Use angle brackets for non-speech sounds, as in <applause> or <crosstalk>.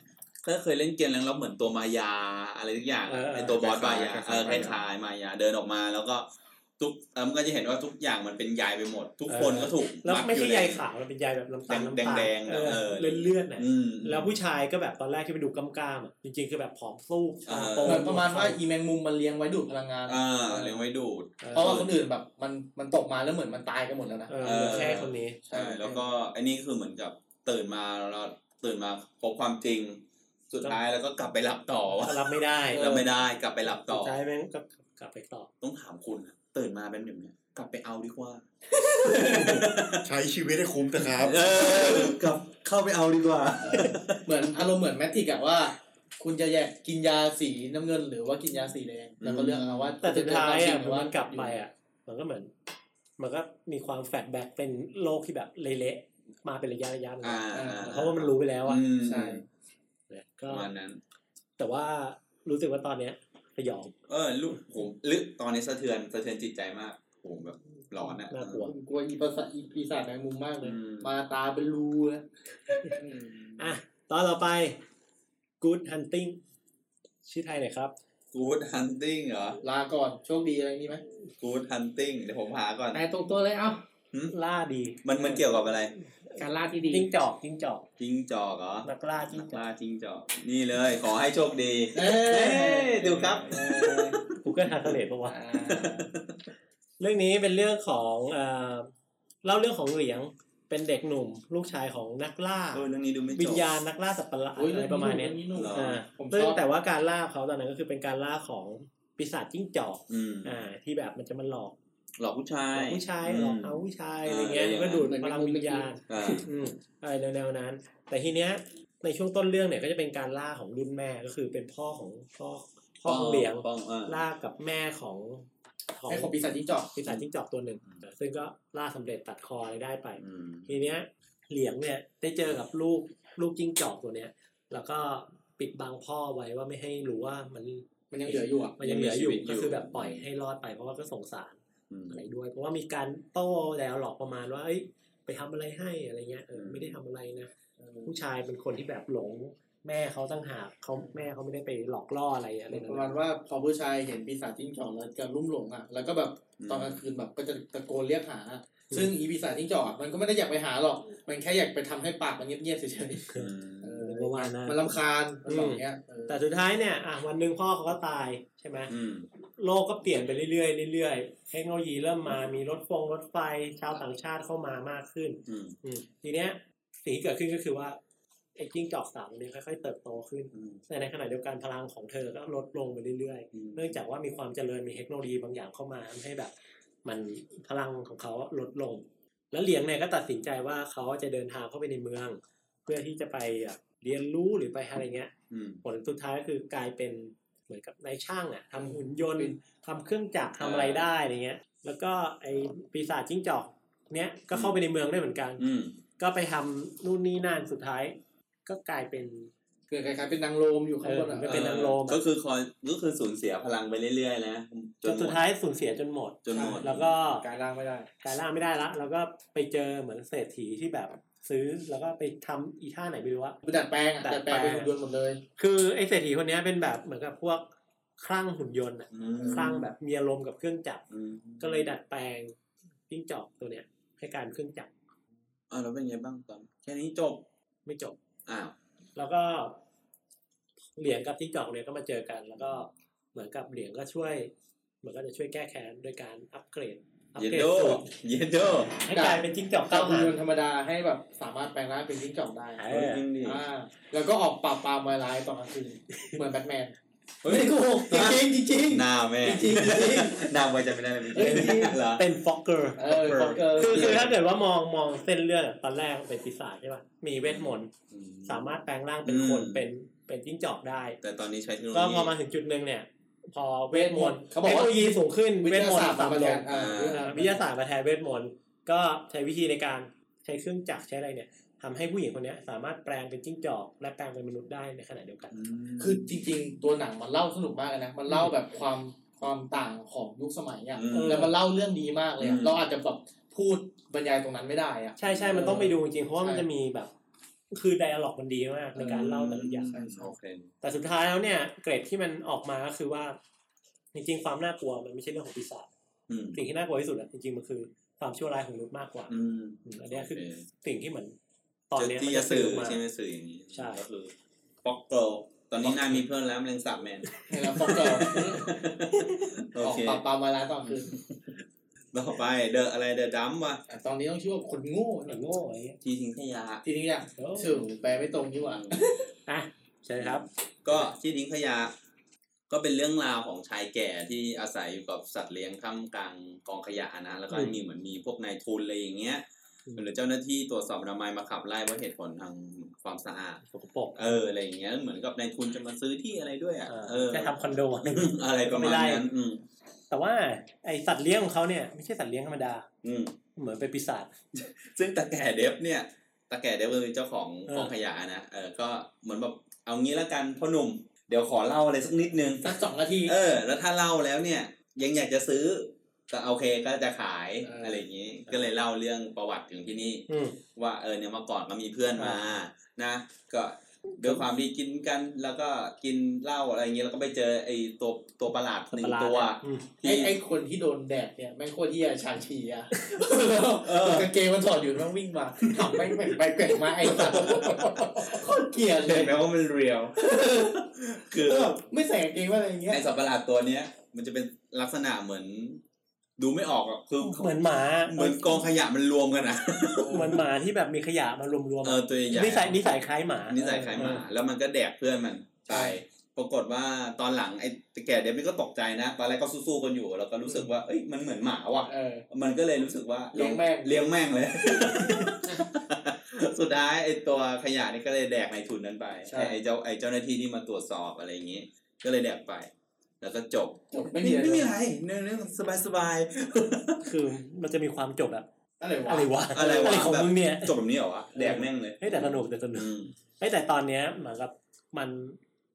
ก็เคยเล่นเกมแล้วเราเหมือนตัวมายาอะไรทุกอย่างอะไอตัวบอสมายาเออคล้ายๆมายาเดินออกมา แล้วก็ทุกเออมันก็จะเห็นว่าทุกอย่างมันเป็นใยไปหมด ทุกคนก็ถูก แล้ว ด ไม่ใช่ อ ใย น ขาวมันเป็นใยแบบน้ำตาลน้ำ แดง ตาล แดงๆ เอ เอ อ อ เลือดๆน่ะ อืม แล้วผู้ชายก็แบบตอนแรกที่ไปดูกำกามอะจริงๆคือแบบผอมสู้ เออ โต เหมือนประมาณว่าอีแมงมุมมันเลี้ยงไว้ดูดพลังงาน เออเลี้ยงไว้ดูด เอ เพราะ อ ว่าคนอื่นแบบมันมันตกมาแล้วเหมือนมันตายกันหมดแล้วนะ เออเหลือแค่คนนี้ ใช่แล้วก็อันนี้คือเหมือนกับตื่นมาแล้วตื่นมาพบความจริง สุดท้ายแล้วก็กลับไปหลับต่อว่า รับไม่ได้ เราไม่ได้กลับไปหลับต่อ สุดท้ายแม่งก็กลับไปต่อ ต้องถามคุณอะตื่นมาเป็นแบบเนี้ยกลับไปเอาดีกว่า ใช้ชีวิตให้คุ้มนะครับ เออกลับเข้าไปเอาดีกว่า เหมือนอารมณ์เหมือนแมทริกอะว่า คุณจะแยกกินยาสีน้ำเงิน หรือว่ากินยาสีแดงแล้วก็เลือกเอาว่า แต่สุดท้าย จ อ่ะ ห พ รือ อ ว่า มันกลับไปอ่ะ มันก็เหมือน มันก็มีความแฟลชแบ็กเป็นโลกที่แบบเละ มาเป็นระยะระยะ อ่า เพราะว่ามันรู้ไปแล้วอ่ะ อืม ใช่ ป ก็ ระมาณนั้น แต่ว่ารู้สึกว่าตอนเนี้ยสยอง เออลูกผมลึกตอนนี้สะเทือนสะเทือนจิตใจมากผมแบบหลอนอ่ะ น่ากลัว ผมกลัวอีปีศาจอีปีศาจแมงมุมมากเลย อืม มาตาเป็นรูเลย อ่ะตอนเราไป Good Hunting ชื่อไทยหน่อยครับ กูดฮันติ้งเหรอ ลาก่อนโชคดีอะไรนี่ไหม กูดฮันติ้งเดี๋ยวผมหาก่อน แปลตรงตัวเลยเอ้า ล่าดี มันมันเกี่ยวกับอะไร การล่าที่ดี จิ้งจอกจิ้งจอก จิงจอกเหรอ นักล่าจิ้ นั ง ก จอก ล่าจิงจอก นี่เลย ขอให้โชคดี เอ้ เอ้ ย ยดูครับ กูเกิลทาร์เปะวะ เรื่องนี้เป็นเรื่องของเอ่อเล่าเรื่องของเหลียงเป็นเด็กหนุ่ม ลูกชายของนักล่า เออเรื่องนี้ดูไม่จ วิญ บ ญาณนักล่าสัตว์ประหลาด โอ้ย อะไรประมาณเนี้ย เองห เหร อ อ่า ผมช ซึ่ง อบ แต่ว่าการล่าเขาตอนนั้นก็คือเป็นการล่าของปีศาจจิ้งจอก อืม อ่าที่แบบมันจะมาหลอก หลอกผู้ชา หลอยกผู้ชาย ม หลอกเอาผู้ชายอะไรเงี้ย อ่า แล้วก็ดูดพลังวิญญาณ อ่า อืมอะไรแนวๆนั้น แต่ทีเนี้ยในช่วงต้นเรื่องเนี่ยก็จะเป็นการล่าของรุ่นแม่ก็คือเป็นพ่อของพ่อพ่อของเหลียง ป้องอ่า ล่ากับแม่ของของ ไอ้ของปีศาจจิ้งจอก ปีศาจจิ้งจอกตัวหนึ่งซึ่งก็ล่าสำเร็จตัดคออะไรได้ไป อืม ทีเนี้ยเหลียงเนี่ยได้เจอกับลูกลูกจิ้งจอกตัวเนี้ย แล้วก็ปิดบังพ่อไว้ว่าไม่ให้รู้ว่ามัน มันยังเหลืออยู่อ่ะ มันยังเหลืออยู่ก็คือแบบปล่อยให้รอดไปเพราะว่าก็สงสาร อืม อะไรด้วยเพราะว่ามีการโต้แล้วหลอกประมาณว่าเอ้ยไปทำอะไรให้อะไรเงี้ยเออไม่ได้ทำอะไรนะเออผู้ชายเป็นคนที่แบบหลงแม่เขาตั้งหากเขาแม่เขาไม่ได้ไปหลอกล่ออะไรอะไร ประ นั้ มาณ น ว่าพอผู้ชายเห็นปีศาจจิ้งจอกแล้วจะลุ่มหลงอ่ะแล้วก็แบบ อืม ตอนกลางคืนแบบก็จะตะโกนเรียกหา ซึ่งอีปีศาจจิ้งจอกอะมันก็ไม่ได้อยากไปหาหรอก มันแค่อยากไปทำให้ปากมันเงียบๆเฉย อืมๆเออ ประมาณนั้น มันลำคาญมันบอกอย่างเงี้ยเออ แต่สุดท้ายเนี่ยอ่ะวันหนึ่งพ่อเขาก็ตายใช่ไหม อืม โลกก็เปลี่ยนไปเรื่อยๆเรื่อยๆเทคโนโลยีเริ่มมามีรถฟงรถไฟชาวต่างชาติเข้ามามากขึ้น อืม อืมทีเนี้ยสีเกิดขึ้นก็คือว่าไอ้จิ้งจอกสามเนี่ยค่อยๆเติบโตขึ้น อืม แต่ในขณะเดียวกันพลังของเธอก็ลดลงไปเรื่อย อืม ๆ เนื่องจากว่ามีความเจริญมีเทคโนโลยีบางอย่างเข้ามาทำให้แบบ มันพลังของเขาลดลง แล้วเหลียงเนี่ยก็ตัดสินใจว่าเขาจะเดินทางเข้าไปในเมือง เพื่อที่จะไปแบบเรียนรู้หรือไปอะไรเงี้ย อืม ผลสุดท้ายก็คือกลายเป็นเหมือนกับนายช่างอะทำหุ่นยน เป็ ต์ น ทำเครื่องจักรทำอะไรได้อะไรเงี้ย แล้วก็ไอ้ปีศาจจิ้งจอกเนี้ยก็เข้าไปในเมืองได้เหมือนกัน อืม ก็ไปทำนู่นนี่นั่นสุดท้าย ก็กลายเป็น เกิดคล้ายๆเป็นนางโรมอยู่ข้างบนอ่ะ เออมันเป็นนางโรม ก็คือคอยก็คือสูญเสียพลังไปเรื่อยๆนะ จนสุดท้ายสูญเสียจนหมด จนหมด แล้วก็ การล่างไม่ได้ กายล่างไม่ได้ละ แล้วก็ไปเจอเหมือนเศรษฐีที่แบบซื้อแล้วก็ไปทำอีท่าไหนไม่รู้ว่า ดัดแปลงอ่ะ ดั ดั ด ด แป แป ล ล ง งเป็นหุ่นยนต์หมดเลย คือไอเศรษฐีคนเนี้ยเป็นแบบเหมือนกับพวกคลั่งหุ่นยนต์อะ อืม คลั่งแบบมีอารมณ์กับเครื่องจักร อืม ก็เลยดัดแปลงจิ้งจอกตัวเนี้ยให้กลายเป็นเครื่องจักร อ่าแล้วเป็นไงบ้างตอนแค่นี้จบ ไม่จบ อ้าว แล้วก็เหรียญกับจิ้งจอกเนี่ยก็มาเจอกัน แล้วก็เหมือนกับเหรียญก็ช่วยเหมือนก็จะช่วยแก้แค้นโดยการอัปเกรดอัป เยน เกรด โด สูตร เยนโด ให้กลายเป็นจิ้งจอก จา เก้าก หุ่น หาง ยนต์ธรรมดาให้แบบสามารถแปลงร่างเป็นจิ้งจอกได้ เอ เฮ้ย อ จริงดิ อ่าแล้วก็ออกปราบปรามมาร้ายตอนกลางคืนเหมือนแบทแมน เฮ้ย ไม่โกหกจริงจริงจริง หน้าแม่ จริง หน้าไว้จะไม่ได้เลยจริง เฮ้ยจริง เหรอ เป็นฟอกเกอร์ เออของเกิร์ คือคือถ้า ล เกิดว่ามองมองเส้นเรื่องตอนแรกเป็นปีศาจใช่ป่ะมีเวทมนต์สามารถแปลงร่างเป็นคน อืม เป็นเป็นจิ้งจอกได้ แต่ตอนนี้ใช้เทคโนโล ก็ ยี พอมาถึงจุดหนึ่งเนี่ย พอเวทมนต์ เขาบอก เทคโน ว่า โลยีสูงขึ้น วิ เว ท ท ยาม น ศาสต ต์ ร์ ต่ำล แท ง นอ่า เอ่อวิทยาศาสตร์มาแทนเวทมนต์ก็ใช้วิธีในการใช้เครื่องจักรใช้อะไรเนี่ยทำให้ผู้หญิงคนเนี้ยสามารถแปลงเป็นจิ้งจอก และแปลงเป็นมนุษย์ได้ในขณะเดียวกัน อืม คือจริง ๆ ตัวหนังมันเล่าสนุกมากเลยนะมันเล่าแบบความความต่างของยุคสมัยอ่ะ อืม แล้วมันเล่าเรื่องดีมากเลย อื อะ ม เราอาจจะแบบพูดบรรยายตรงนั้นไม่ได้อ่ะ ใช่ใช่มันต้องไปดูจริงๆเพราะว่ามัน ใช่ จะมีแบบ คือไดอะล็อกมันดีมากในการเล่าแต่ละอย่าง โอเค แต่สุดท้ายแล้วเนี่ยเกรดที่มันออกมาก็คือว่า จริงๆ ความน่ากลัวมันไม่ใช่เรื่องของปีศาจ อืม สิ่งที่น่ากลัวที่สุดอะจริงๆมันคือความชั่วร้ายของมนุษย์มากกว่า อืม อืมอันเนี้ยคือ โเ สิ่งที่เหมือนตอนเนี้ย ที่ มัน จะ จะสื่สื่อ อมา ใช่ไหมสื่ออย่างนี้ ใช่ ก็คือป๊อกเกิลตอนนี้นายมีเพื่อนแล้วเรียนสามแมน เห็นแล้วของเกิร์ล <laughs> โอ ออก เค ปราบปรามมาร้ายตอนกลางคืน ต่อไปเดอะอะไรเดอะดัมวะ แต่ตอนนี้ต้องชื่อว่าคนโง่ เหมือนะนโง่อะไรเงี้ย ที่ทิ้งขยะ ทีนี้อ่ะ โอ้ สื่อแปลไม่ตรงนี่หว่า อ่ะใช่ครับ ก็ที่ทิ้งขยะก็เป็นเรื่องราวของชายแก่ที่อาศัยอยู่กับสัตว์เลี้ยงท่ามกลางกองขยะนะแล้วก็ อืม มีเหมือนมีพวกนายทุนอะไรอย่างเงี้ย อืม หรือเจ้าหน้าที่ตรวจสอบอนามัยมาขับไล่เพราะเหตุผลทางความสะอาด สกปรก เอออะไรอย่างเงี้ยเหมือนกับนายทุนจะมาซื้อที่อะไรด้วยอ่ะเออ จะทำคอนโดอะไร อะไรประมาณนั้นอืม แต่ว่าไอสัตว์เลี้ยงของเขาเนี่ยไม่ใช่สัตว์เลี้ยงธรรมดา อืม เหมือนเป็นปีศาจ ซึ่งตะแก่เดฟเนี่ย ตาแก่เดวิลเป็นเจ้าของ เออ กองขยะนะเออก็เหมือนแบบเอางี้ละกันพ่อหนุ่ม เดี๋ยวขอเล่าอะไรสักนิดนึง สักสองนาที เออ แล้วถ้าเล่าแล้วเนี่ย ยังอยากจะซื้อ ก็โอเคก็จะขาย เอออ อะไรอย่างนี้ ก็เลยเล่าเรื่องประวัติถึงที่นี่ อืม ว่าเออเนี่ยเมื่อก่อนก็มีเพื่อนมา นะ ก็ด้วยความที่กินกันแล้วก็กินเหล้าอะไรอย่างนี้แล้วก็ไปเจอไอ้ตัวตัวประหลาดหนึ่งตัว อืม ไอ้ ที่ ไอ้คนที่โดนแดดเนี่ยแม่งโคตรเหี้ยชาชี <laughs> อะ เออ กางเกงมันถอดอยู่แม่งวิ่งมาถามแม่งแม่งไปแกว่งมาไอ้สั <laughs> ตว์โคตรเกลียดเล เห็ ย นไหมว่ามันเรียว คือ เออไม่ใส่กางเกงว่าอะไรอย่างเงี้ย ไอสัตว์ประหลาดตัวเนี้ย มันจะเป็นลักษณะเหมือน ดูไม่ออกอะคือ เหมือนหมา เหมือนกองขยะมันรวมกันอะ เหมือนหมาที่แบบมีขยะมารวมๆ เออตัวใหญ่ๆ นิสัยนิสัยคล้ายหมา นิ นิ สัยคล้ายหมาแล้วมันก็แดกเพื่อนมันตายปรากฏว่าตอนหลังไอ้แก่เดมิก็ตกใจนะตอนแรกก็สู้ๆกันอยู่ แล้วก็รู้สึกว่าเอ้ยมันเหมือนหมาว่ะ เออ มันก็เลยรู้สึกว่า เลี้ยงแม่ง เลี้ยงแม่งเลย สุดท้ายไอ้ตัวขยะนี่ก็เลยแดกในทุนนั้นไป ใช่ ไอ้เจ้าไอ้เจ้าหน้าที่ที่มาตรวจสอบอะไรอย่างงี้ก็เลยแดกไป แล้วก็จบ จบไม่ ไม่มีมีอะไร ไม่มีอะไรเนื้อเนื้อสบายสบาย คือมันจะมีความจบอะ อะไรวะ อะไรวะ อะไรวะ ของมึงเนี่ย ๆจบแบบนี้เหรอวะแดกแม่งเลย เฮ้ยแต่สนุกแต่สนุก อืม เฮ้ยแต่ตอนเนี้ยเหมือนกับมัน